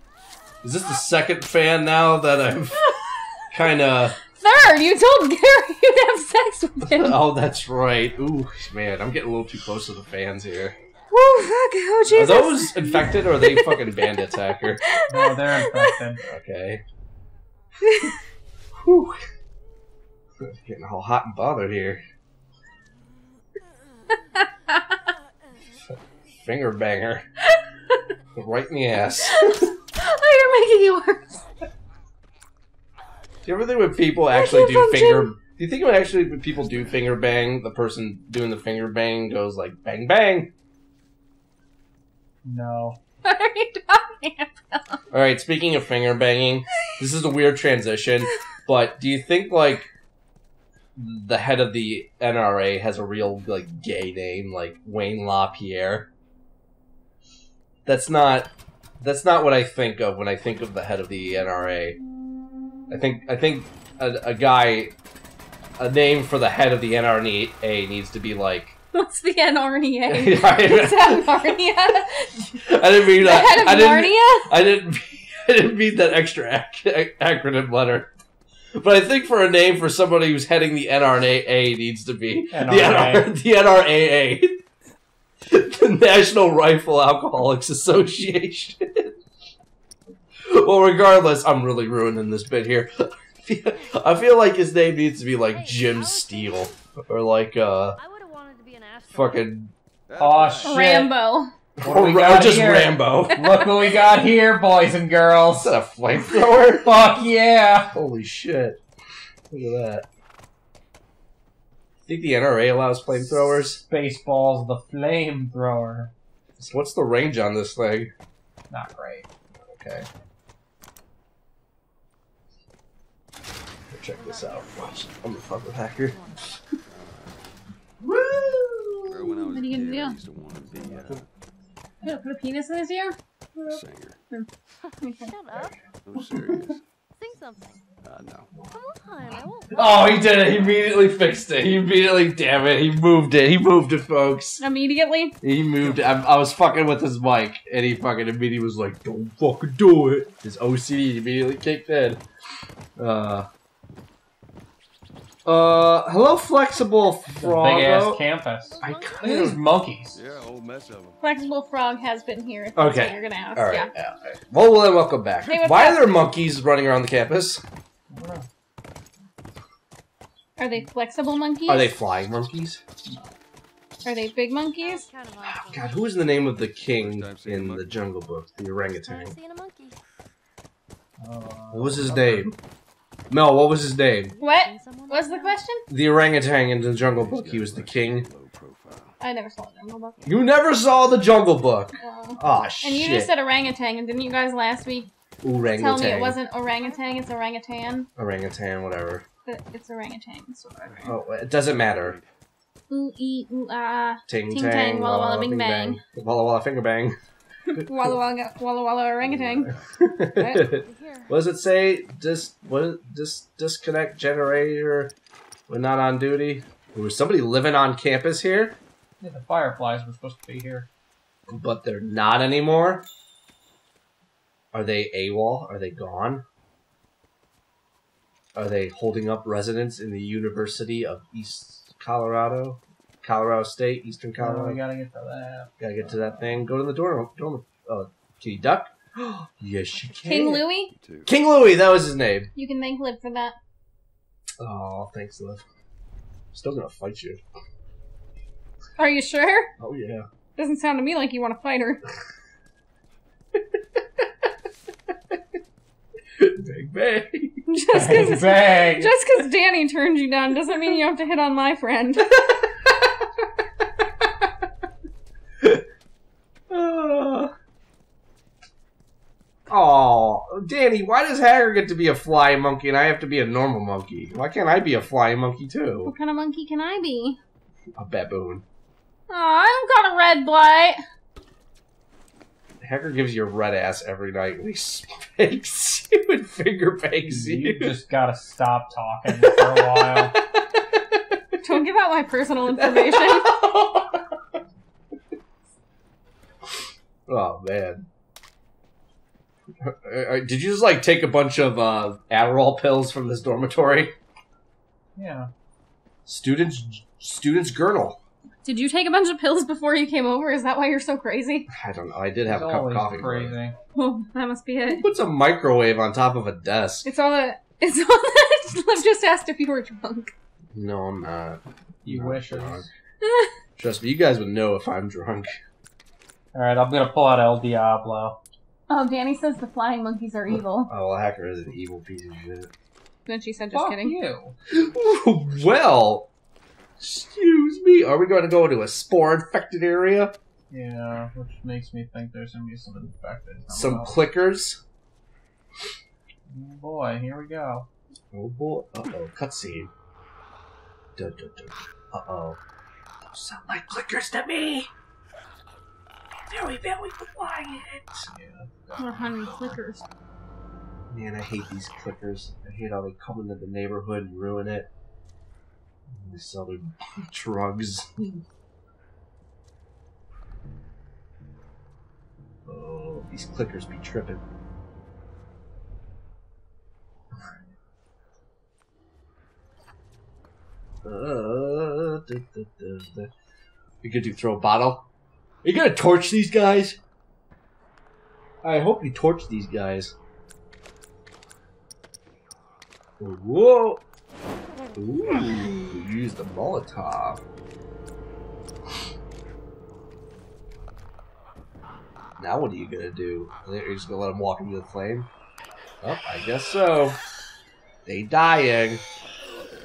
Is this the second fan now that I've kind of? Third, you told Gary you'd have sex with him. Oh, that's right. Ooh, man, I'm getting a little too close to the fans here. Woo, fuck. Oh, Jesus. Are those infected or are they fucking bandits, hacker? No, they're infected. Okay. Whew. Getting all hot and bothered here. Finger banger. Right in the ass. oh, you're making it worse. Do you ever think when people actually do function. finger? Do you think when actually when people do finger bang, the person doing the finger bang goes like bang bang? No. What are you talking about? All right. Speaking of finger banging, this is a weird transition, but do you think like the head of the NRA has a real like gay name, like Wayne LaPierre? That's not. That's not what I think of when I think of the head of the NRA. I think I think a, a guy, a name for the head of the NRA needs to be like. What's the NRNEA? I Is that Narnia? didn't mean The that. head of I didn't. Narnia? I didn't. I didn't mean that extra ac- acronym letter. But I think for a name for somebody who's heading the NRA needs to be the, NRA. NR, the NRAA, the National Rifle Alcoholics Association. well, regardless, I'm really ruining this bit here. I feel like his name needs to be like Jim Steele or like uh I would have wanted to be an astronaut. fucking Oh shit. Rambo. What do or, we oh, got just here? Rambo. Look what we got here, boys and Is girls. that a flamethrower? Fuck yeah. Holy shit. Look at that. I Think the NRA allows flamethrowers? Spaceballs the flamethrower. So what's the range on this thing? Not great. Okay. check this out. Watch. I'm gonna fuck with Hacker. Or when I was What are you gonna do? Yeah, put a penis in his ear? singer. Okay. Shut up. I'm serious. Sing something. Uh, no. Come on, I won't. Oh, he did it. He immediately fixed it. He immediately, damn it, he moved it. He moved it, folks. Immediately? He moved. I, I was fucking with his mic, and he fucking immediately was like, "Don't fucking do it." His OCD immediately kicked in. Uh. Uh, hello, flexible Big ass frog. campus. I kind these of. monkeys. Yeah, a whole mess of them. Flexible Frog has been here. If that's Okay. what you're gonna ask. All right. Yeah. Yeah. all right. Well, well, then welcome back. Hey, Why up? are there monkeys running around the campus? Are they flexible monkeys? Are they flying monkeys? Are they big monkeys? Kind of Oh, awesome. God, who is the name of the king First time seeing a in the. Jungle Book? The orangutan. seen. What was his name? Mel, what was his name? What? What's the question? The orangutan in the Jungle Book. He was the king. I never saw Jungle Book. You never saw the Jungle Book. Oh. And shit. you just said orangutan, and didn't you guys last week orangutan. tell me it wasn't orangutan, it's orangutan? Orangutan, whatever. But it's orangutan. So. Oh, it doesn't matter. Ooh, ee, ooh, ah. Ting, Ting tang, tang, walla walla, bing bing bang. Walla walla finger bang. Walla walla, walla walla, orangutan. what does it say? Dis, what? Dis, disconnect generator. We're not on duty. Was somebody living on campus here? Yeah, the fireflies were supposed to be here. but they're not anymore. Are they AWOL? Are they gone? Are they holding up residence in the University of East Colorado? Colorado State, Eastern Oh, Colorado? we gotta get to that. Gotta get to that thing. Go to the dorm. dorm. Oh, uh, can you duck? yes, you can. King Louis? King Louis, that was his name. You can thank Liv for that. Oh, thanks, Liv. Still gonna fight you. Are you sure? Oh, yeah. Doesn't sound to me like you want to fight her. Big bang. Just Bang, because bang. just because Danny turned you down doesn't mean you have to hit on my friend. Oh, Danny, why does Hacker get to be a flying monkey and I have to be a normal monkey? Why can't I be a flying monkey too? What kind of monkey can I be? A baboon. Oh, I don't got a red blight. Hacker gives you a red ass every night when he spanks you and finger bangs You you. just gotta stop talking for a while. Don't give out my personal information. oh man. Uh, uh, Did you just like take a bunch of uh, Adderall pills from this dormitory? Yeah. Students, students gurnal. Did you take a bunch of pills before you came over? Is that why you're so crazy? I don't know. I did have It's a cup of coffee. for it. crazy. Oh, that must be Who it. puts a microwave on top of a desk? It's all that. It's all that. Liv just asked if you were drunk. No, I'm not. You Not wish. drunk. Trust me, you guys would know if I'm drunk. Alright, I'm gonna pull out El Diablo. Oh, Danny says the flying monkeys are evil. Oh, well, Hacker is an evil piece of shit. Then she said, just Fuck kidding. you. well, excuse me. Are we going to go into a spore infected area? Yeah, which makes me think there's gonna be some infected. Some else. clickers? Oh boy, here we go. Oh boy. Uh oh. Cutscene. Dun, dun, dun. Uh oh. Those sound like clickers to me. Very, very quiet. Yeah. Or honey clickers. Man, I hate these clickers. I hate how they come into the neighborhood and ruin it. They sell their drugs. Oh, these clickers be tripping. Uh, da, da, da, da. You gonna do throw a bottle? Are you gonna torch these guys? I hope you torch these guys. Whoa! Ooh, use the Molotov. Now what are you gonna do? You're just gonna let them walk into the flame? Oh, I guess so. They dying.